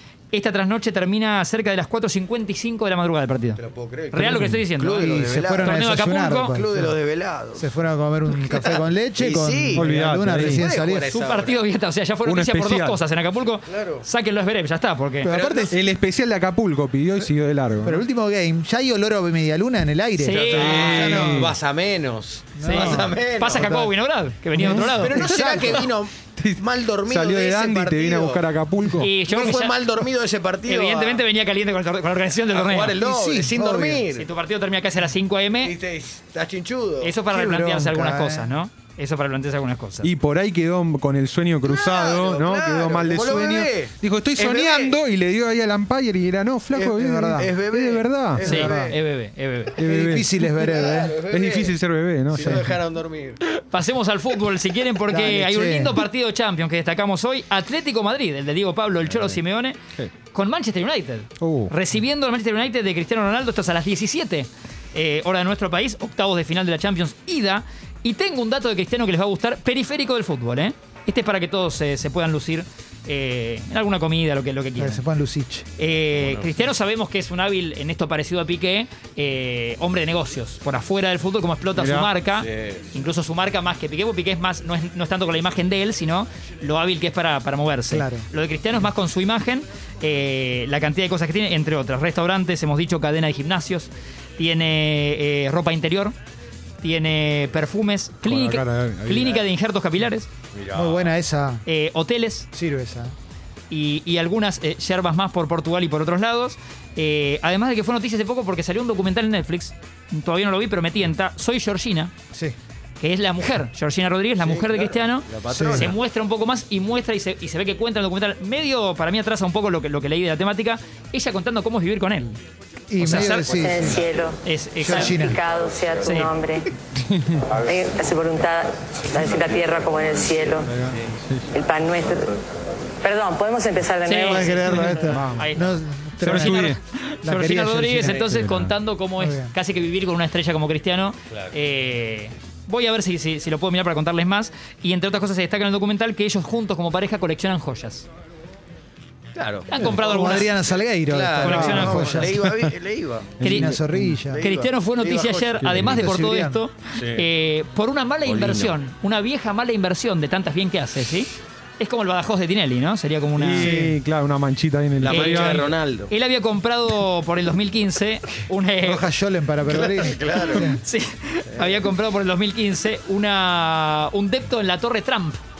Esta trasnoche termina cerca de las 4.55 de la madrugada del partido. Te lo puedo creer. Real lo que estoy diciendo. Club de ¿eh? los Y se fueron a Torneo de desayunar. Acapulco, después. Club de los develados. Se fueron a comer un café con leche, Y con sí. la luna Olvidate, sí. recién Puede salida. jugar Su esa partido hora. abierto, o sea, ya fueron Una noticias por dos especial. cosas en Acapulco. Claro. Sáquenlo a Zverev, ya está, porque Pero aparte, El especial de Acapulco pidió y siguió de largo. pero el último game, ya hay olor a media luna en el aire. Sí. Ah, Sí. no, Vas a menos. Sí. Vas a menos. pasa Jacobo Vinograd, que venía de otro lado. Pero no será que vino mal dormido Salió de, de ese Dandy y te partido? vino a buscar a Acapulco. Y yo no creo que fue ya- mal dormido de ese partido. Evidentemente venía caliente con, el tor- con la organización del a, a torneo. jugar el doble, sí, sin obvio. Si dormir. tu partido termina casi a las 5 a.m., Viste, Estás chinchudo. eso para Qué replantearse bronca, algunas cosas, eh. ¿no? Eso para replantearse algunas cosas. Y por ahí quedó con el sueño cruzado, Claro, ¿no? claro, quedó mal de como lo sueño. bebé. Dijo, estoy Es soñando y le dio ahí al umpire y era, no, flaco, Es- es verdad. Es, Es bebé. de verdad. Es sí, es verdad. bebé, es bebé. Qué bebé. difícil es ver, ¿eh? Es difícil ser bebé, ¿no? Si Sí. no dejaron dormir. Pasemos al fútbol si quieren, porque Dale, hay un che. lindo partido de Champions que destacamos hoy. Atlético Madrid, el de Diego Pablo, el Cholo Simeone, Sí. con Manchester United. Uh. Recibiendo al Manchester United de Cristiano Ronaldo, esto es a las 17, eh, hora de nuestro país, octavos de final de la Champions ida. Y tengo un dato de Cristiano que les va a gustar, periférico del fútbol, ¿eh? Este es para que todos eh, se puedan lucir eh, en alguna comida, lo que, lo que Para quieran. que se puedan lucich. Eh, Cristiano sabemos que es un hábil, en esto parecido a Piqué, eh, hombre de negocios. Por afuera del fútbol, como explota Mirá. su marca. Sí. Incluso su marca más que Piqué, porque Piqué es más, no, es, no es tanto con la imagen de él, sino lo hábil que es para, para moverse. Claro. Lo de Cristiano es más con su imagen, eh, la cantidad de cosas que tiene, entre otras. Restaurantes, hemos dicho, cadena de gimnasios, tiene eh, ropa interior, tiene perfumes, clínica, cara de- ahí, eh. clínica de injertos capilares, Muy buena esa. eh, hoteles Sirve esa. y, y algunas eh, yerbas más por Portugal y por otros lados. Eh, además de que fue noticia hace poco porque salió un documental en Netflix, todavía no lo vi, pero me tienta. Soy Georgina, Sí. que es la mujer, Georgina Rodríguez, la mujer de Cristiano. La patrona. Se muestra un poco más y muestra y se, y se ve que cuenta en el documental. Medio para mí atrasa un poco lo que, lo que leí de la temática. Ella contando cómo es vivir con él. Y O sea, medio ser- que sí, del sí. cielo. Es- es- santificado sea tu Sí. nombre. Hágase su voluntad así en la tierra como en el cielo. El pan nuestro. Perdón, podemos empezar de Sí. nuevo. Podés creerlo, esta. Ahí está. No, tremendo. Georgina, bien. La Georgina quería, Rodríguez, Georgina. entonces contando cómo Muy es bien. casi que vivir con una estrella como Cristiano. Eh, voy a ver si, si- si lo puedo mirar para contarles más. Y entre otras cosas se destaca en el documental que ellos juntos como pareja coleccionan joyas. Claro. Han comprado Como algunas. Adriana Salgueiro. Claro, esta, ¿no? colecciona no, joyas. le iba, bien, le iba. Gina Cri- Zorrilla. Cri- Cristiano fue Iba, noticia iba ayer, Jorge. además de por todo Cibrián. esto, eh, por una mala inversión, una vieja mala inversión de tantas bien que hace, ¿sí? Es como el Badajoz de Tinelli, ¿no? Sería como una... Sí, claro, una manchita ahí en el. La Eh, mancha de Ronaldo. Él había comprado por el 2015 un... eh, Roja Yolen para Pergolini. Claro. Sí, había comprado por el 2015 una, un depto en la Torre Trump,